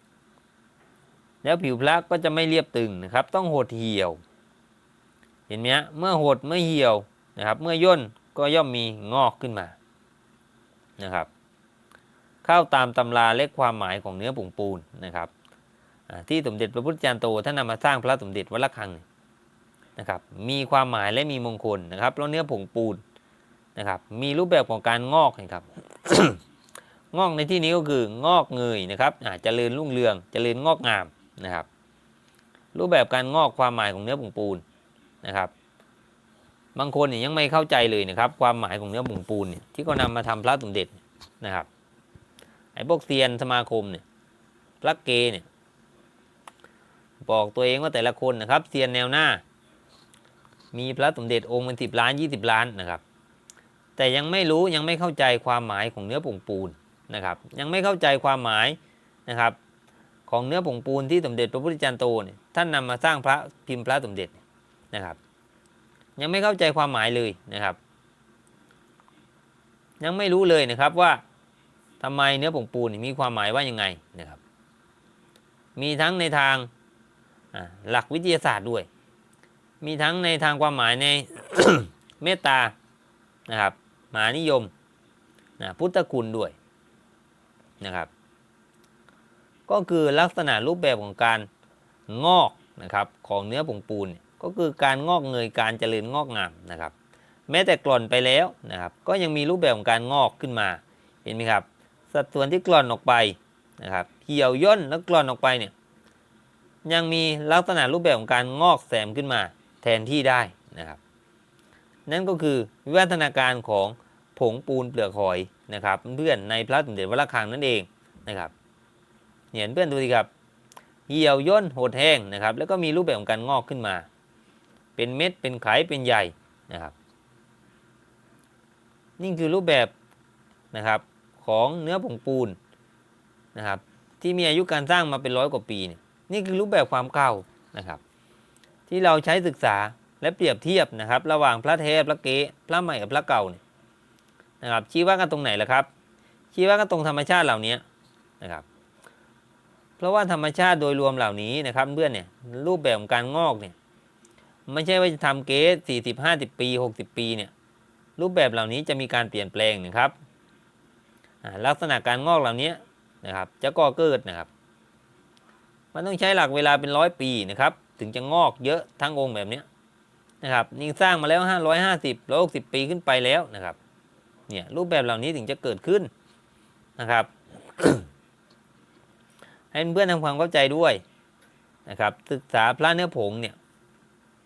แล้วผิวพระก็จะไม่เรียบตึงนะครับ ต้องหดเหี่ยว เห็นไหมฮะเมื่อหดเมื่อเหี่ยวนะครับ เมื่อย่นก็ย่อมมีงอกขึ้นมานะครับ เข้าตามตำราและความหมายของเนื้อผงปูนนะครับที่สมเด็จพระพุทธจารย์โตท่านนำมาสร้างพระสมเด็จวัดระฆัง นะครับมีความหมายและมีมงคลนะครับแล้วเนื้อผงปูนนะครับมีรูปแบบของการงอกนะครับงอกในที่นี้ก็คืองอกเงยนะครับอ่าเจริญรุ่งเรืองจเจริญงอกงามนะครับ รูปแบบการงอกความหมายของเนื้อผงปูนนะครับบางคนเนี่ยยังไม่เข้าใจเลยนะครับความหมายของเนื้อผงปูนเนี่ยที่เขานำมาทำพระสมเด็จนะครับไอ้พวกเซียนสมาคมเนี่ยพระเกเนี่ยบอกตัวเองว่าแต่ละคนนะครับเซียนแนวหน้า มีพระสมเด็จองค์เป็นสิบล้านยี่สิบล้านนะครับ แต่ยังไม่รู้ยังไม่เข้าใจความหมายของเนื้อผงปูนนะครับ ยังไม่เข้าใจความหมายนะครับ ของเนื้อผงปูนที่สมเด็จพระพุทธจารย์โตเนี่ยท่านนำมาสร้างพระพิมพ์พระสมเด็จนะครับ ยังไม่เข้าใจความหมายเลยนะครับ ยังไม่รู้เลยนะครับว่าทำไมเนื้อผงปูนมีความหมายว่ายังไงนะครับ มีทั้งในทางหลักวิทยาศาสตร์ด้วย มีทั้งในทางความหมายในเมตตานะครับมานิยมนะพุทธคุณด้วยนะครับ ก็คือลักษณะรูปแบบของการงอกนะครับของเนื้อผงปูนก็คือการงอกเงยการเจริญงอกงามนะครับ แม้แต่กล่อนไปแล้วนะครับ ก็ยังมีรูปแบบของการงอกขึ้นมาเห็นไหมครับ สัดส่วนที่กล่อนออกไปนะครับเหี่ยวย่นแล้วกล่อนออกไปเนี่ยยังมีลักษณะรูปแบบของการงอกแสมขึ้นมา แทนที่ได้นะครับ นั่นก็คือวิวัฒนาการของผงปูนเปลือกหอยนะครับ เพื่อนในพระสมเด็จวัดระฆังนั่นเองนะครับเห็นเพื่อนดูสิครับ เหี่ยวย่นโหดแห้งนะครับ แล้วก็มีรูปแบบของการงอกขึ้นมา เป็นเม็ดเป็นไข่เป็นใหญ่นะครับ นี่คือรูปแบบนะครับของเนื้อผงปูนนะครับ ที่มีอายุการสร้างมาเป็นร้อยกว่าปีเนี่ยนี่คือรูปแบบความเก่านะครับ ที่เราใช้ศึกษาและเปรียบเทียบนะครับ ระหว่างพระเทพพระเก๊พระใหม่กับพระเก่าเนี่ยนะครับชี้ว่ากันตรงไหนล่ะครับ ชี้ว่ากันตรงธรรมชาติเหล่านี้นะครับ เพราะว่าธรรมชาติโดยรวมเหล่านี้นะครับเพื่อนเนี่ยรูปแบบของการงอกเนี่ยไม่ใช่ว่าจะทำเกสสี่สิบห้าสิบปีหกสิบปีเนี่ยรูปแบบเหล่านี้จะมีการเปลี่ยนแปลงนะครับลักษณะการงอกเหล่านี้นะครับ จะก่อเกิดนะครับ มันต้องใช้หลักเวลาเป็นร้อยปีนะครับ ถึงจะงอกเยอะทั้งองค์แบบนี้นะครับนี่สร้างมาแล้วห้าร้อยห้าสิบร้อยหกสิบปีขึ้นไปแล้วนะครับเนี่ยรูปแบบเหล่านี้ถึงจะเกิดขึ้นนะครับ ให้เพื่อนทำความเข้าใจด้วยนะครับ ศึกษาพระเนื้อผงเนี่ย